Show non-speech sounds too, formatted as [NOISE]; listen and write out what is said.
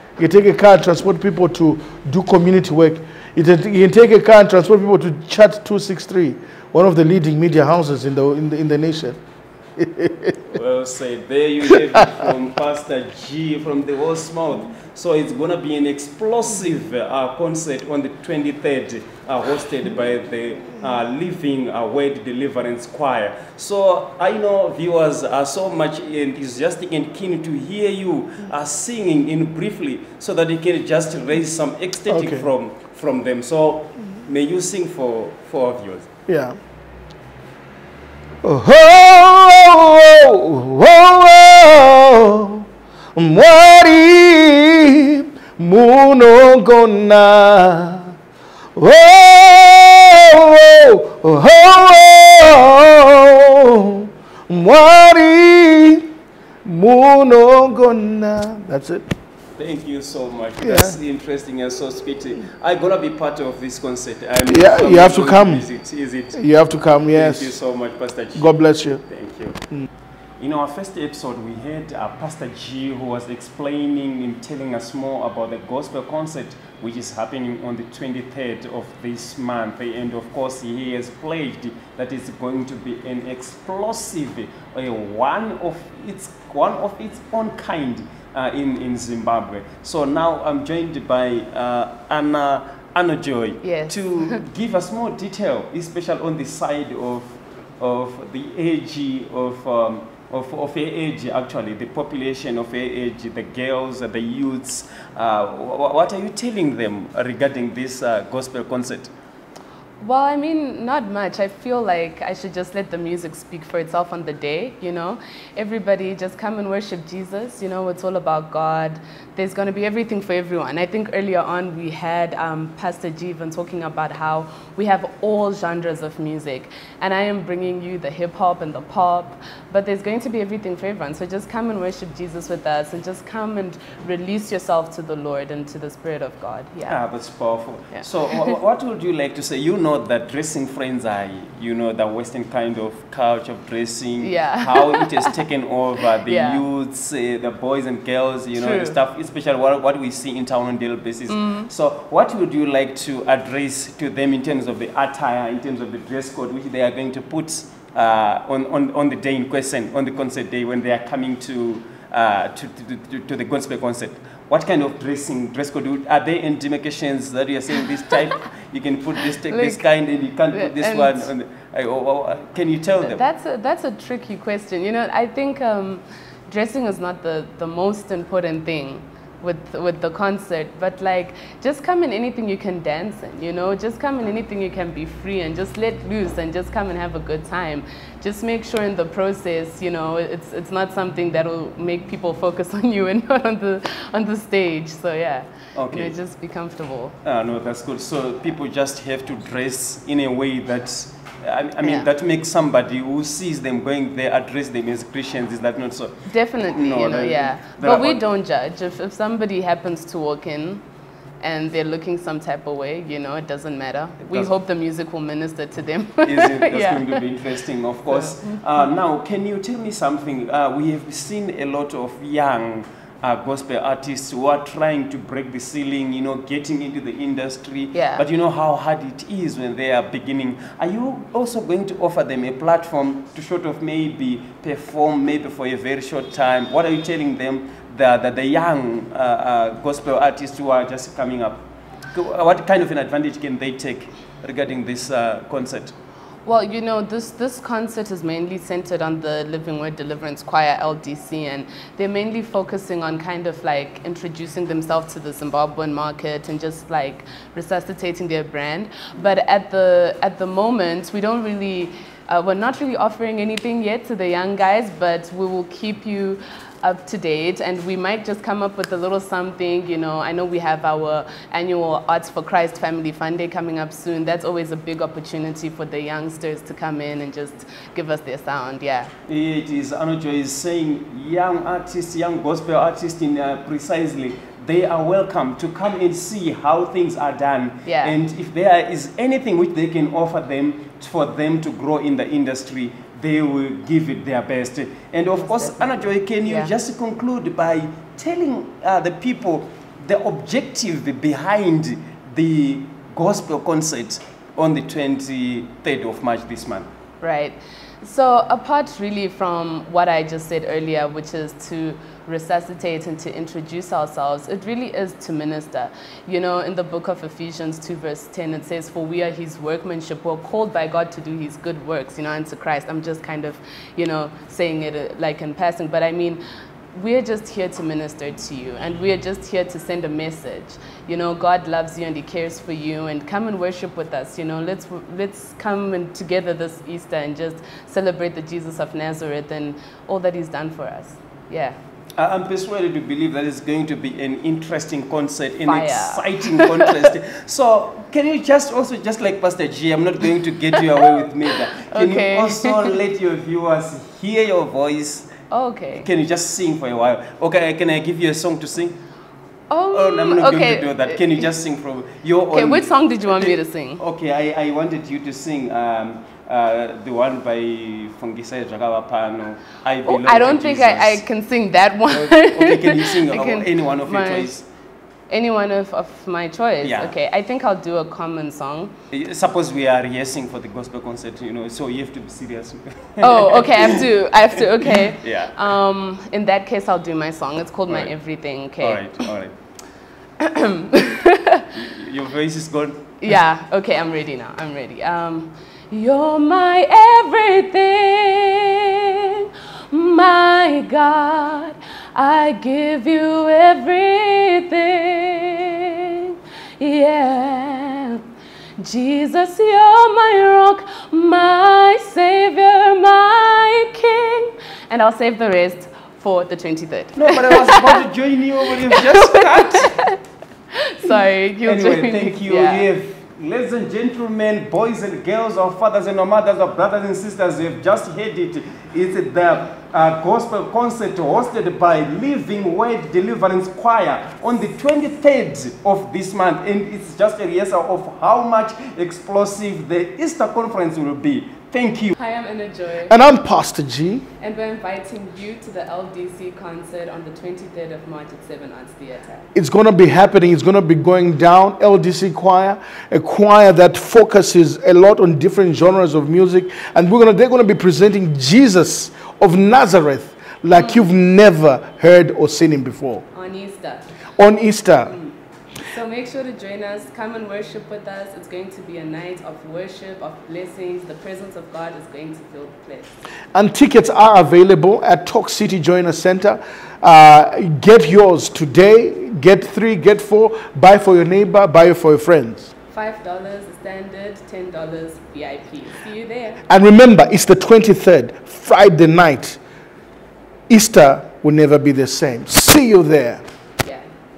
You can take a car and transport people to do community work. You can take a car and transport people to Chat 263, one of the leading media houses in the, in the, in the nation. [LAUGHS] Well said. There you have it from [LAUGHS] Pastor G from the horse mouth. So it's going to be an explosive uh, concert on the 23rd, uh, hosted by the uh, Living uh, Word Deliverance Choir. So I know viewers are so much enthusiastic and keen to hear you uh, singing in briefly so that you can just raise some ecstatic Okay. from, from them. So may you sing for, for our viewers. Yeah. Oh, oh, oh, oh, oh, mwari munogona oh, oh, oh, oh, mwari munogona. That's it. Thank you so much. Yeah. That's interesting and so sweet. I'm gonna be part of this concert. I'm Yeah, you have to come. Visit. Is it? You have to come, Yes. Thank you so much, Pastor G. God bless you. Thank you. In our first episode, we had uh, Pastor G who was explaining and telling us more about the gospel concert which is happening on the 23rd of this month. And of course, he has pledged that it's going to be an explosive, uh, one of its one of its own kind uh, in in Zimbabwe. So now I'm joined by uh, Anna Anna Joy Yes. to [LAUGHS] give us more detail, especially on the side of of the age of um, of, of age actually the population of age the girls the youths uh, what are you telling them regarding this uh, gospel concert Well, I mean, not much. I feel like I should just let the music speak for itself on the day, you know? Everybody just come and worship Jesus, you know? It's all about God. There's going to be everything for everyone. I think earlier on we had um, Pastor Jeevan talking about how we have all genres of music. And I am bringing you the hip hop and the pop, but there's going to be everything for everyone. So just come and worship Jesus with us and just come and release yourself to the Lord and to the Spirit of God. Yeah. Ah, that's powerful. Yeah. So, what would you like to say? You know that dressing friends are, you know, the Western kind of culture of dressing. Yeah. [LAUGHS] How it has taken over the Yeah. youths, uh, the boys and girls, you know, the stuff, especially what, what we see in town on daily basis. Mm. So, what would you like to address to them in terms of the attire, in terms of the dress code, which they are going to put uh, on, on, on the day in question, on the concert day when they are coming to, uh, to, to, to, to the gospel concert? What kind of dressing, dress code? Are there any demarcations that you are saying this type, you can put this, this Like, kind and you can't put this one? On the, I- oh, oh, can you tell them? That's a, that's a tricky question. You know, I think um, dressing is not the, the most important thing with with the concert, but like just come in anything you can dance in. You know, just come in anything you can be free and just let loose and just come and have a good time. Just make sure in the process, you know, it's it's not something that will make people focus on you [LAUGHS] and not on the on the stage. So yeah, Okay. you know, just be comfortable. Ah, no, that's good. So people just have to dress in a way that, I, I mean, Yeah. that makes somebody who sees them going there address them as Christians. Is that not so? Definitely, No, you know, yeah. But we don't judge. If, if somebody happens to walk in and they're looking some type of way, you know, it doesn't matter. we doesn't- hope the music will minister to them. Is it? [LAUGHS] That's Yeah. going to be interesting, of course. Uh, now, can you tell me something? Uh, we have seen a lot of young uh, gospel artists who are trying to break the ceiling, you know, getting into the industry. Yeah. But you know how hard it is when they are beginning. Are you also going to offer them a platform to sort of maybe perform maybe for a very short time? What are you telling them, the, the, the young uh, uh, gospel artists who are just coming up? What kind of an advantage can they take regarding this uh, concert? Well, you know, this, this concert is mainly centered on the Living Word Deliverance Choir LDC, and they're mainly focusing on kind of like introducing themselves to the Zimbabwean market and just like resuscitating their brand. But at the, at the moment, we don't really, uh, we're not really offering anything yet to the young guys, but we will keep you up to date and we might just come up with a little something you know i know we have our annual arts for christ family fun day coming up soon that's always a big opportunity for the youngsters to come in and just give us their sound yeah It is Anojo is saying young artists, young gospel artists in uh, precisely they are welcome to come and see how things are done. Yeah. And if there is anything which they can offer them for them to grow in the industry, they will give it their best. And of course, Anajoy, can you Yeah. just conclude by telling uh, the people the objective behind the gospel concert on the 23rd of March this month? Right. So apart really from what I just said earlier, which is to resuscitate and to introduce ourselves, it really is to minister. You know, in the book of Ephesians 2 verse 10, it says, for we are his workmanship. We're called by God to do his good works, you know, unto Christ. I'm just kind of, you know, saying it uh, like in passing, but I mean, we're just here to minister to you and we're just here to send a message you know god loves you and he cares for you and come and worship with us you know let's let's come and together this easter and just celebrate the jesus of nazareth and all that he's done for us yeah I'm persuaded to believe that it's going to be an interesting concert, an Fire. exciting contest. [LAUGHS] So, can you just also, just like Pastor G, I'm not going to get you away with me, can Okay. you also let your viewers hear your voice? Okay. Can you just sing for a while? Okay, can I give you a song to sing? Oh, Oh, I'm not okay. going to do that. Can you just sing from your Okay, own? which song did you want me to sing? Okay, I, I wanted you to sing um, uh, the one by Fungisai Zvakavapano. I Oh, I don't think I, I can sing that one. Okay, can you sing [LAUGHS] can- any one of your my- choice? Any one of, of my choice? Yeah. Okay, I think I'll do a common song. Uh, Suppose we are rehearsing for the gospel concert, you know, so you have to be serious. Oh, okay, I have to, I have to, okay. [LAUGHS] Yeah. Um, in that case, I'll do my song. It's called My Alright. Everything, okay? all right, all right. [COUGHS] your voice is gone. Yeah, okay, I'm ready now. I'm ready. Um, you're my everything, my God. I give you everything. Yeah. Jesus, you're my rock, my savior, my king. And I'll save the rest for the 23rd. No, but I was about to join you, but you've [LAUGHS] just cut. Sorry, you'll anyway, join me. thank you. Yeah. Ladies and gentlemen, boys and girls, our fathers and our mothers, our brothers and sisters, you have just heard it. It's the uh, gospel concert hosted by Living Word Deliverance Choir on the 23rd of this month. And it's just a rehearsal of how much explosive the Easter conference will be. Thank you. Hi, I'm Anna Joy. And I'm Pastor G. And we're inviting you to the LDC concert on the 23rd of March at 7 Arts Theatre. It's going to be happening. It's going to be going down. LDC Choir, a choir that focuses a lot on different genres of music, and we're going to they're going to be presenting Jesus of Nazareth like mm. you've never heard or seen him before On Easter. on Easter. So make sure to join us. Come and worship with us. It's going to be a night of worship, of blessings. The presence of God is going to fill the place. And tickets are available at Talk City Joina Center. Uh, get yours today. Get three, get four. Buy for your neighbor, buy for your friends. $5 standard, $10 VIP. See you there. And remember, it's the 23rd, Friday night. Easter will never be the same. See you there.